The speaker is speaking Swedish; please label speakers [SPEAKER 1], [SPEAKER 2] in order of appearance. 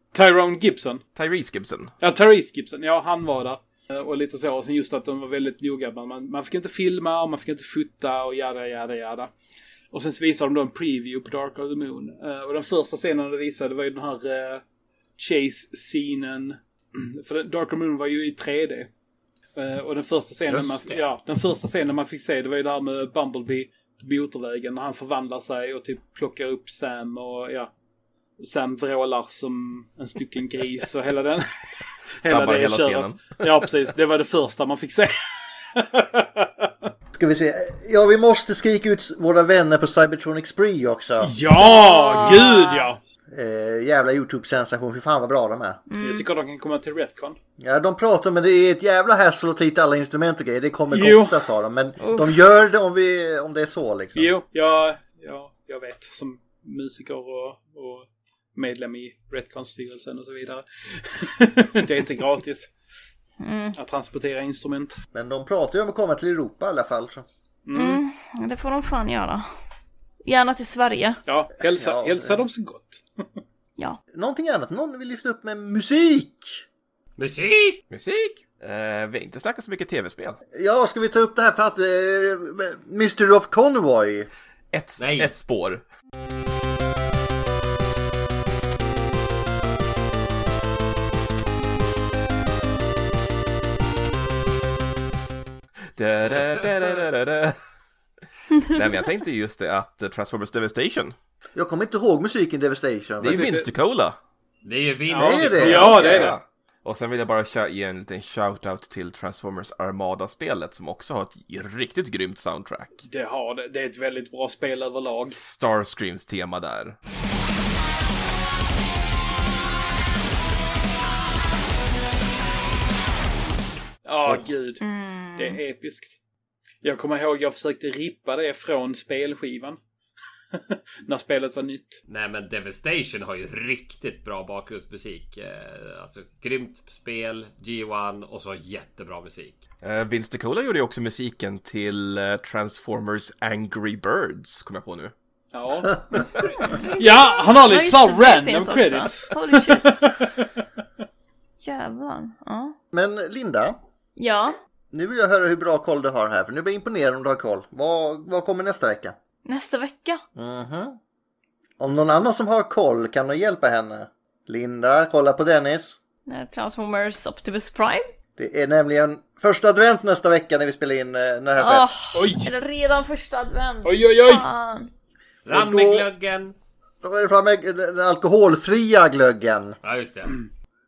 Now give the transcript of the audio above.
[SPEAKER 1] Tyrone Gibson.
[SPEAKER 2] Tyrese Gibson.
[SPEAKER 1] Ja, Therese Gibson. Ja, han var där. Eh, Och lite så. Och sen just att de var väldigt noga. Man, man, man fick inte filma och man fick inte fota och jada, jada, jada. Och sen så visade de då en preview på Dark of the Moon. Eh, Och den första scenen de visade var ju den här eh, chase-scenen. För den- Dark of the Moon var ju i 3D. Eh, Och den första scenen,
[SPEAKER 3] Just
[SPEAKER 1] man,
[SPEAKER 3] det.
[SPEAKER 1] ja, den första scenen man fick se det var ju det här med Bumblebee på motorvägen. När han förvandlar sig och typ plockar upp Sam och ja. Sam vrålar som en stycken gris och hela den...
[SPEAKER 2] Sabbar hela
[SPEAKER 1] köret.
[SPEAKER 2] scenen.
[SPEAKER 1] Ja, precis. Det var det första man fick se.
[SPEAKER 4] Ska vi se. Ja, vi måste skrika ut våra vänner på Cybertronics Spree också.
[SPEAKER 1] Ja, gud ja!
[SPEAKER 4] Eh, jävla YouTube-sensation. Fy fan vad bra de är.
[SPEAKER 1] Jag tycker de kan komma till Retcon.
[SPEAKER 4] Ja, de pratar men det är ett jävla hassle att ta hit alla instrument och grejer. Det kommer
[SPEAKER 1] Jo.
[SPEAKER 4] kosta sa de. Men
[SPEAKER 1] Uff.
[SPEAKER 4] de gör det om, vi, om det är så liksom.
[SPEAKER 1] Jo, ja, ja, jag vet. Som musiker och, och medlem i Retcon-styrelsen och så vidare. det är inte gratis
[SPEAKER 5] Mm.
[SPEAKER 1] att transportera instrument.
[SPEAKER 4] Men de pratar ju om att komma till Europa i alla fall. Så.
[SPEAKER 5] Mm, det får de fan göra. Gärna till Sverige.
[SPEAKER 1] Ja, hälsa,
[SPEAKER 5] Ja,
[SPEAKER 1] hälsa dem så gott.
[SPEAKER 5] Ja.
[SPEAKER 4] Någonting annat någon vill lyfta upp med musik?
[SPEAKER 2] Musik! Musik! Eh, vi har inte snackat så mycket tv-spel.
[SPEAKER 4] Ja, ska vi ta upp det här för att eh, Mystery of Convoy.
[SPEAKER 2] Ett, ett spår. Da, da, da, da, da, da, da. Nej men jag tänkte just det att eh, Transformers Devastation,
[SPEAKER 4] Jag kommer inte ihåg musiken Devastation.
[SPEAKER 2] det är ju Vince Ducola.
[SPEAKER 3] Det är ju Vince.
[SPEAKER 4] Ja, det är det.
[SPEAKER 1] Ja, det är det.
[SPEAKER 2] Och sen vill jag bara kö- ge en liten shout-out till Transformers Armada-spelet som också har ett riktigt grymt soundtrack.
[SPEAKER 1] Det, har, det. det är ett väldigt bra spel överlag.
[SPEAKER 2] Starscreams tema där.
[SPEAKER 1] Ja, gud.
[SPEAKER 5] Mm.
[SPEAKER 1] Det är episkt. Jag kommer ihåg jag försökte rippa det från spelskivan. När spelet var nytt.
[SPEAKER 3] Nej men Devastation har ju riktigt bra bakgrundsmusik. Eh, Alltså grymt spel, G1 och så jättebra musik.
[SPEAKER 2] Eh, Vince DiCola gjorde ju också musiken till eh, Transformers Angry Birds, kom jag på nu.
[SPEAKER 1] Ja. ja, han har
[SPEAKER 5] Ja,
[SPEAKER 1] lite
[SPEAKER 5] just
[SPEAKER 1] såhär
[SPEAKER 5] det, det
[SPEAKER 1] random
[SPEAKER 5] finns också.
[SPEAKER 1] credits.
[SPEAKER 5] Holy shit. Jävlar. Ja.
[SPEAKER 4] Men Linda,
[SPEAKER 5] ja.
[SPEAKER 4] nu vill jag höra hur bra koll du har här. För nu blir jag imponerad om du har koll. Vad, vad kommer nästa vecka?
[SPEAKER 5] Nästa vecka.
[SPEAKER 4] Mhm. Om någon annan som har koll kan du hjälpa henne? Linda, kolla på Dennis.
[SPEAKER 5] När Transformers Optimus Prime.
[SPEAKER 4] Det är nämligen första advent nästa vecka när vi spelar in eh, när det här
[SPEAKER 5] Ah,
[SPEAKER 4] släpps.
[SPEAKER 5] är det redan första advent?
[SPEAKER 4] Oj, oj, oj.
[SPEAKER 5] Fan.
[SPEAKER 4] Fram med
[SPEAKER 3] glöggen!
[SPEAKER 4] Då är det framme eh, den alkoholfria glöggen.
[SPEAKER 3] Ja, just det.